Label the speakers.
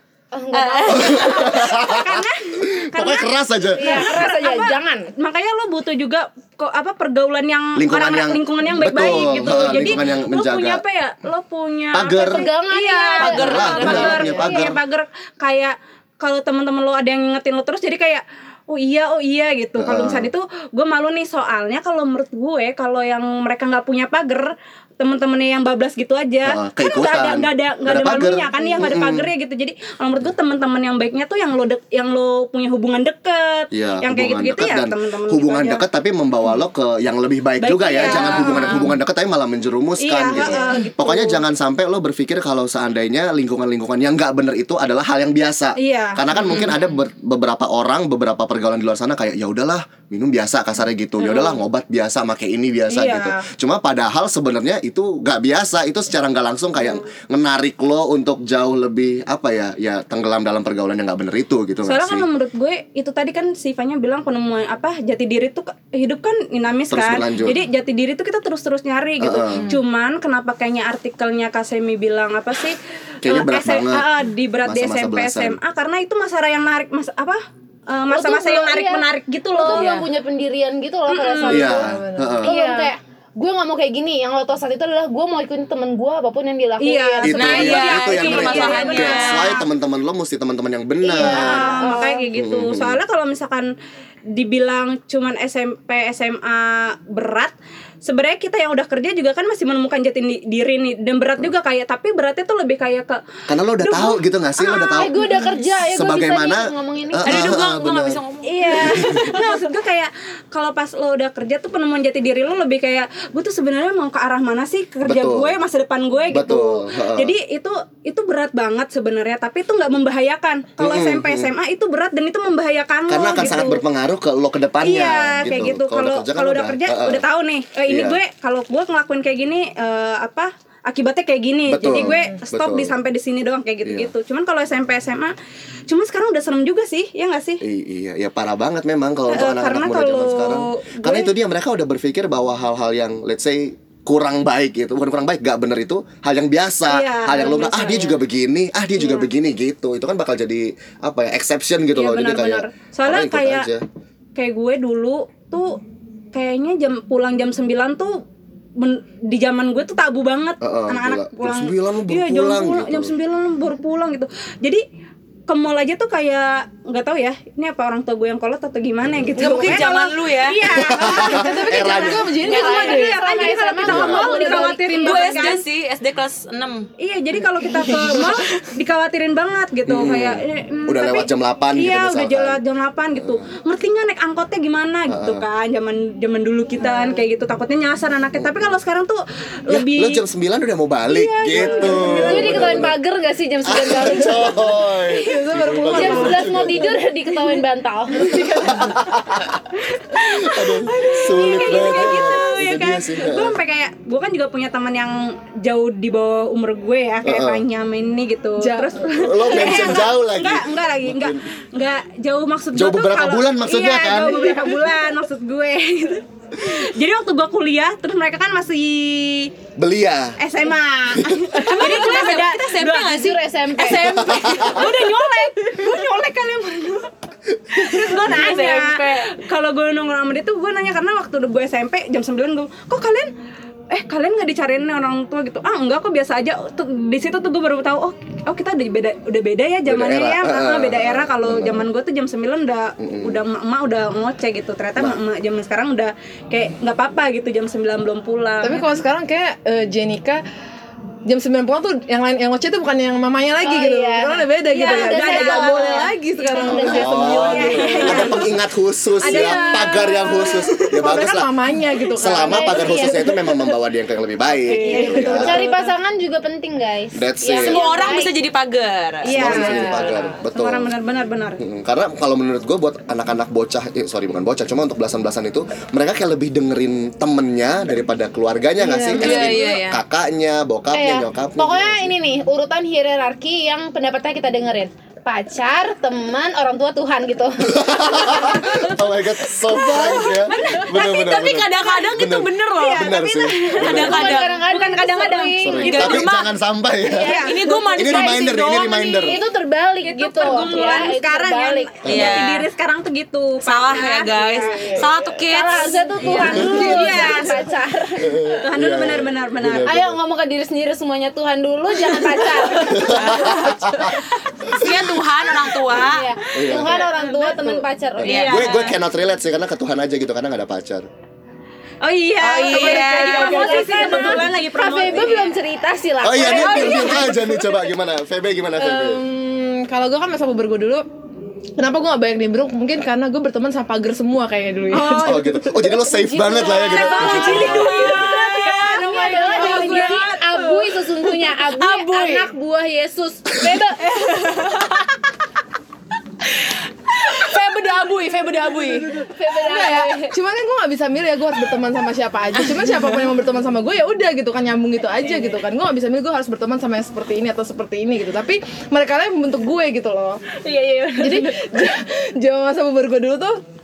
Speaker 1: Ah, nggak mau.
Speaker 2: pokoknya keras aja
Speaker 1: Iya, keras aja, jangan.
Speaker 3: makanya lo butuh juga kok apa pergaulan yang
Speaker 2: Lingkungan
Speaker 3: orang
Speaker 2: yang-
Speaker 3: lingkungan yang baik-baik gitu.
Speaker 2: ha,
Speaker 3: Jadi
Speaker 2: lingkungan yang
Speaker 3: lo
Speaker 2: menjaga.
Speaker 3: punya apa ya? Lo punya
Speaker 2: Pagar.
Speaker 3: apa?
Speaker 1: Pegangan
Speaker 3: iya,
Speaker 1: ya.
Speaker 2: Pagar
Speaker 3: pagar,
Speaker 2: pagar.
Speaker 3: Iya, pagar kayak kalau teman-teman lo ada yang ngingetin lo terus jadi kayak oh iya oh iya gitu kalau misalnya itu gue malu nih soalnya kalau menurut gue kalau yang mereka nggak punya pagar temen-temennya yang bablas gitu aja
Speaker 2: Heeh,
Speaker 3: kan nggak ada nggak ada nggak ada malunya kan ya nggak ada
Speaker 2: Mm-mm.
Speaker 3: pagarnya gitu jadi kalau menurut gue teman-teman yang baiknya tuh yang lo dek yang lo punya hubungan deket
Speaker 2: Iya,
Speaker 3: yang kayak gitu-gitu ya
Speaker 2: dan
Speaker 3: teman-teman
Speaker 2: hubungan
Speaker 3: gitu aja.
Speaker 2: dekat tapi membawa lo ke yang lebih baik,
Speaker 3: Baik,
Speaker 2: juga ya.
Speaker 3: iya.
Speaker 2: Jangan hubungan hubungan dekat tapi malah menjerumuskan
Speaker 3: Iya,
Speaker 2: gitu.
Speaker 3: heeh, gitu.
Speaker 2: Pokoknya jangan sampai lo berpikir kalau seandainya lingkungan-lingkungan yang nggak bener itu adalah hal yang biasa.
Speaker 3: Iya.
Speaker 2: Karena kan mungkin ada ber- beberapa orang, beberapa pergaulan di luar sana kayak ya udahlah minum biasa kasarnya gitu. Ya udahlah ngobat biasa, pakai ini biasa
Speaker 3: Iya.
Speaker 2: gitu. Cuma padahal sebenarnya itu nggak biasa. Itu secara nggak langsung kayak menarik lo untuk jauh lebih apa ya? Ya tenggelam dalam pergaulan yang nggak bener itu gitu
Speaker 3: Soalnya
Speaker 2: sih?
Speaker 3: kan menurut gue itu tadi kan sifatnya bilang penemuan apa jati diri tuh hidup kan dinamis
Speaker 2: Terus
Speaker 3: kan.
Speaker 2: berlanjut.
Speaker 3: Jadi jati diri tuh kita terus-terus nyari gitu.
Speaker 2: Heeh.
Speaker 3: Cuman kenapa kayaknya artikelnya Kasemi bilang apa sih?
Speaker 2: Kayaknya
Speaker 3: eh,
Speaker 2: berat
Speaker 3: SM
Speaker 2: banget.
Speaker 3: ah, di berat di
Speaker 2: Masa-masa
Speaker 3: SMP
Speaker 2: belasan.
Speaker 3: SMA karena itu masa yang narik mas apa? eh, masa-masa yang
Speaker 1: belum- iya.
Speaker 3: gitu
Speaker 1: Lo tuh
Speaker 3: loh.
Speaker 1: belum punya pendirian gitu loh pada saat
Speaker 2: Iya.
Speaker 1: itu. Lo belum
Speaker 3: Iya.
Speaker 1: kayak gue nggak mau kayak gini. Yang lo tau saat itu adalah gue mau ikutin temen gue apa pun yang dilakuin.
Speaker 3: Iya,
Speaker 2: itu
Speaker 4: Nah,
Speaker 2: dia,
Speaker 4: iya,
Speaker 2: itu yang
Speaker 4: permasalahannya.
Speaker 2: That's why teman-teman lo mesti teman-teman yang benar.
Speaker 3: Ah, makanya kayak gitu. Soalnya kalau misalkan dibilang cuman SMP SMA berat, sebenarnya kita yang udah kerja juga kan masih menemukan jati di- diri nih dan berat juga kayak tapi beratnya tuh lebih kayak ke
Speaker 2: Karena lo udah
Speaker 3: Duh,
Speaker 2: tahu gitu gak sih? Lo udah tahu.
Speaker 1: Eh gue udah kerja ya gue bisa ngomong ini.
Speaker 2: eh,
Speaker 4: Aduh, aduh, gue
Speaker 2: Ah,
Speaker 4: gue gak bisa ngomong.
Speaker 3: Iya, nah maksud gue kayak kalau pas lo udah kerja tuh penemuan jati diri lo lebih kayak gue tuh sebenarnya mau ke arah mana sih kerja
Speaker 2: Betul.
Speaker 3: gue masa depan gue gitu.
Speaker 2: Betul.
Speaker 3: Jadi itu itu berat banget sebenarnya, tapi itu nggak membahayakan. Kalau
Speaker 2: Mm-mm,
Speaker 3: SMP SMA itu berat dan itu membahayakan lo.
Speaker 2: Karena akan
Speaker 3: gitu.
Speaker 2: sangat berpengaruh ke lo ke depannya
Speaker 3: Iya, kayak gitu. Kalau
Speaker 2: kerja kan
Speaker 3: kalau udah kerja
Speaker 2: eh, eh.
Speaker 3: udah tahu nih, eh, ini
Speaker 2: Iya.
Speaker 3: gue kalau gue ngelakuin kayak gini eh, apa akibatnya kayak gini.
Speaker 2: Betul,
Speaker 3: Jadi gue stop
Speaker 2: betul.
Speaker 3: di sampai di sini doang kayak gitu-gitu. Cuman kalau SMP SMA, cuman sekarang udah serem juga sih, ya nggak sih?
Speaker 2: I- iya, ya parah banget memang kalau untuk anak-anak
Speaker 3: karena
Speaker 2: muda zaman
Speaker 3: kalau
Speaker 2: sekarang.
Speaker 3: gue-
Speaker 2: Karena itu dia mereka udah berpikir bahwa hal-hal yang let's say kurang baik gitu, bukan kurang baik, gak bener itu hal yang biasa,
Speaker 3: Iya,
Speaker 2: hal yang lo ah dia
Speaker 3: iya.
Speaker 2: juga begini, ah dia juga begini gitu, itu kan bakal jadi apa ya exception gitu
Speaker 3: Iya
Speaker 2: loh, jadi kayak.
Speaker 3: Soalnya kayak
Speaker 2: aja.
Speaker 3: kayak gue dulu tuh kayaknya jam pulang jam 9 tuh men- di zaman gue tuh tabu banget anak-anak
Speaker 2: gila. Jam
Speaker 3: pulang
Speaker 2: 9 lu baru
Speaker 3: iya, jam
Speaker 2: pulang
Speaker 3: pulang-
Speaker 2: gitu.
Speaker 3: jam 9 lu baru pulang gitu jadi ke mall aja tuh kayak nggak tahu ya ini apa orang tua gue yang kolot atau gimana gitu
Speaker 4: Nggak mungkin zaman
Speaker 3: kalau-
Speaker 4: lu ya.
Speaker 3: iya
Speaker 5: Tapi kayak
Speaker 2: Eranya.
Speaker 5: gue begini
Speaker 1: Nggak,
Speaker 5: sama
Speaker 1: iya, iya.
Speaker 3: Kan jadi kalau kita ke mall dikhawatirin
Speaker 4: Gue SD
Speaker 3: kan
Speaker 4: sih, SD kelas 6
Speaker 3: Iya, jadi kalau kita ke mall dikhawatirin banget gitu kayak eh,
Speaker 2: Udah
Speaker 3: tapi-
Speaker 2: lewat jam 8 gitu
Speaker 3: Iya, udah jalan jam 8 gitu. Ngerti nggak naik angkotnya gimana gitu kan? Zaman zaman dulu kita kan kayak gitu takutnya nyasar anaknya. Tapi kalau sekarang tuh
Speaker 2: Ya,
Speaker 3: lebih
Speaker 2: lo jam 9 udah mau balik gitu.
Speaker 1: Gue diketawain pagar gak sih jam 9 kali?
Speaker 2: Coy.
Speaker 1: Jam 11 mau tidur diketawain bantal.
Speaker 2: Aduh, sulit banget.
Speaker 3: kayak gitu ya kan gue sampai kayak gue kan juga punya teman yang jauh di bawah umur gue ya kayak
Speaker 2: Heeh.
Speaker 3: Tanya ini gitu
Speaker 5: Jauh.
Speaker 3: terus
Speaker 2: Lo mention
Speaker 3: Enggak,
Speaker 2: jauh lagi.
Speaker 3: enggak enggak lagi enggak enggak jauh maksud
Speaker 2: Jauh
Speaker 3: gue tuh
Speaker 2: beberapa
Speaker 3: kalau-
Speaker 2: bulan maksudnya
Speaker 3: iya,
Speaker 2: kan?
Speaker 3: jauh beberapa bulan maksud gue gitu jadi waktu gue kuliah terus mereka kan masih
Speaker 2: Belia.
Speaker 3: SMA jadi kita beda
Speaker 4: Kita SMP gak sih?
Speaker 1: SMP.
Speaker 3: SMP gue udah nyolek gue nyolek kalian berdua terus gue nanya
Speaker 4: SMP.
Speaker 3: kalau gue nongkrong sama dia tuh gue nanya karena waktu gue SMP jam 9 gue kok kalian eh kalian nggak dicariin orang tua gitu? Ah enggak kok biasa aja. Tuh di situ tuh gue baru tahu oh oh kita udah beda udah beda ya zamannya ya. Ah, beda era. Kalau zaman gue tuh jam 9 udah udah emak emak udah ngoceh gitu. Ternyata emak emak zaman sekarang udah kayak nggak apa-apa gitu jam 9 belum pulang
Speaker 5: Tapi kalau sekarang kayak eh, Jenika jam 9 pulang tuh yang lain yang ngoceh tuh bukan yang mamanya lagi
Speaker 1: Oh,
Speaker 5: gitu.
Speaker 1: iya.
Speaker 5: Sekarang udah beda gitu.
Speaker 1: Iya,
Speaker 5: ya.
Speaker 1: udah
Speaker 5: boleh lagi sekarang.
Speaker 1: Udah
Speaker 5: Udah
Speaker 1: sekarang.
Speaker 2: Oh,
Speaker 3: Iya,
Speaker 2: gitu. Ada pengingat khusus
Speaker 5: Ada
Speaker 2: ya,
Speaker 5: ya.
Speaker 2: pagar yang khusus. Ya
Speaker 5: Kalau
Speaker 2: bagus lah.
Speaker 5: mamanya gitu kan.
Speaker 2: Selama
Speaker 1: Iya,
Speaker 2: pagar
Speaker 1: iya.
Speaker 2: khususnya itu memang membawa dia ke yang lebih baik. gitu ya.
Speaker 1: Cari pasangan juga penting guys.
Speaker 2: That's it.
Speaker 4: Semua orang bisa jadi pagar
Speaker 3: Iya.
Speaker 2: Semua orang bisa jadi pagar. Betul.
Speaker 3: semua orang benar-benar benar
Speaker 2: Karena kalau menurut gue buat anak-anak bocah, eh, sorry bukan bocah, cuma untuk belasan-belasan itu mereka kayak lebih dengerin temennya daripada keluarganya nggak sih?
Speaker 4: Iya, iya, iya.
Speaker 2: Kakaknya, bokapnya, Nyokapnya.
Speaker 1: Pokoknya ini nih urutan hierarki yang pendapatnya kita dengerin. Pacar, teman, orang tua, Tuhan gitu.
Speaker 2: oh my god, so frank ya. Bener-bener.
Speaker 4: Tapi kadang-kadang itu bener loh
Speaker 2: Bener sih.
Speaker 4: Kadang-kadang
Speaker 3: Bukan kadang-kadang.
Speaker 4: Gitu.
Speaker 2: Tapi
Speaker 4: Cuma-
Speaker 2: jangan sampai ya.
Speaker 1: Iya.
Speaker 4: Ini gue manis
Speaker 2: Ini reminder, ini reminder.
Speaker 1: itu terbalik
Speaker 3: itu
Speaker 1: gitu.
Speaker 3: pergumulan
Speaker 1: ya, itu
Speaker 3: sekarang
Speaker 1: terbalik.
Speaker 4: Iya.
Speaker 3: di diri sekarang tuh gitu
Speaker 4: Salah ya guys Salah tuh kids
Speaker 1: Salah aja tuh Tuhan dulu,
Speaker 3: Iya.
Speaker 1: pacar.
Speaker 3: Tuhan dulu
Speaker 2: Iya.
Speaker 3: benar-benar benar
Speaker 1: Ayo ngomong ke diri sendiri semuanya Tuhan dulu, jangan pacar.
Speaker 4: Iya Tuhan orang tua
Speaker 1: Iya. Tuhan orang tua, teman pacar.
Speaker 4: Iya.
Speaker 2: Gue gue cannot relate sih karena ke Tuhan aja gitu karena nggak ada pacar.
Speaker 3: oh iya
Speaker 4: Oh iya.
Speaker 3: lagi promosi sih kebetulan lagi
Speaker 1: Kak
Speaker 3: promosi
Speaker 1: Febe belum cerita sih lah.
Speaker 2: Oh iya, ini pin aja nih coba gimana? Febe gimana Febe?
Speaker 5: Kalau gue kan masa puber gue dulu Kenapa gue gak banyak nimbrung? Mungkin karena gue berteman sama pagar semua kayaknya dulu ya
Speaker 2: Oh gitu. Oh jadi lo safe banget lah ya gitu.
Speaker 1: Ini adalah definisi abui sesungguhnya. Abui,
Speaker 4: Abui.
Speaker 1: anak buah Yesus. Bebe.
Speaker 4: Febe udah abui Febe udah abui.
Speaker 1: Bebe
Speaker 5: Enggak ya, cuman kan gue gak bisa milih ya gue harus berteman sama siapa aja. Cuman siapa pun yang mau berteman sama gue ya udah gitu kan nyambung gitu aja gitu kan. Gue gak bisa milih gue harus berteman sama yang seperti ini atau seperti ini gitu. Tapi mereka lah yang membentuk gue gitu loh.
Speaker 3: Iya iya
Speaker 5: Jadi j- zaman masa puber gue dulu tuh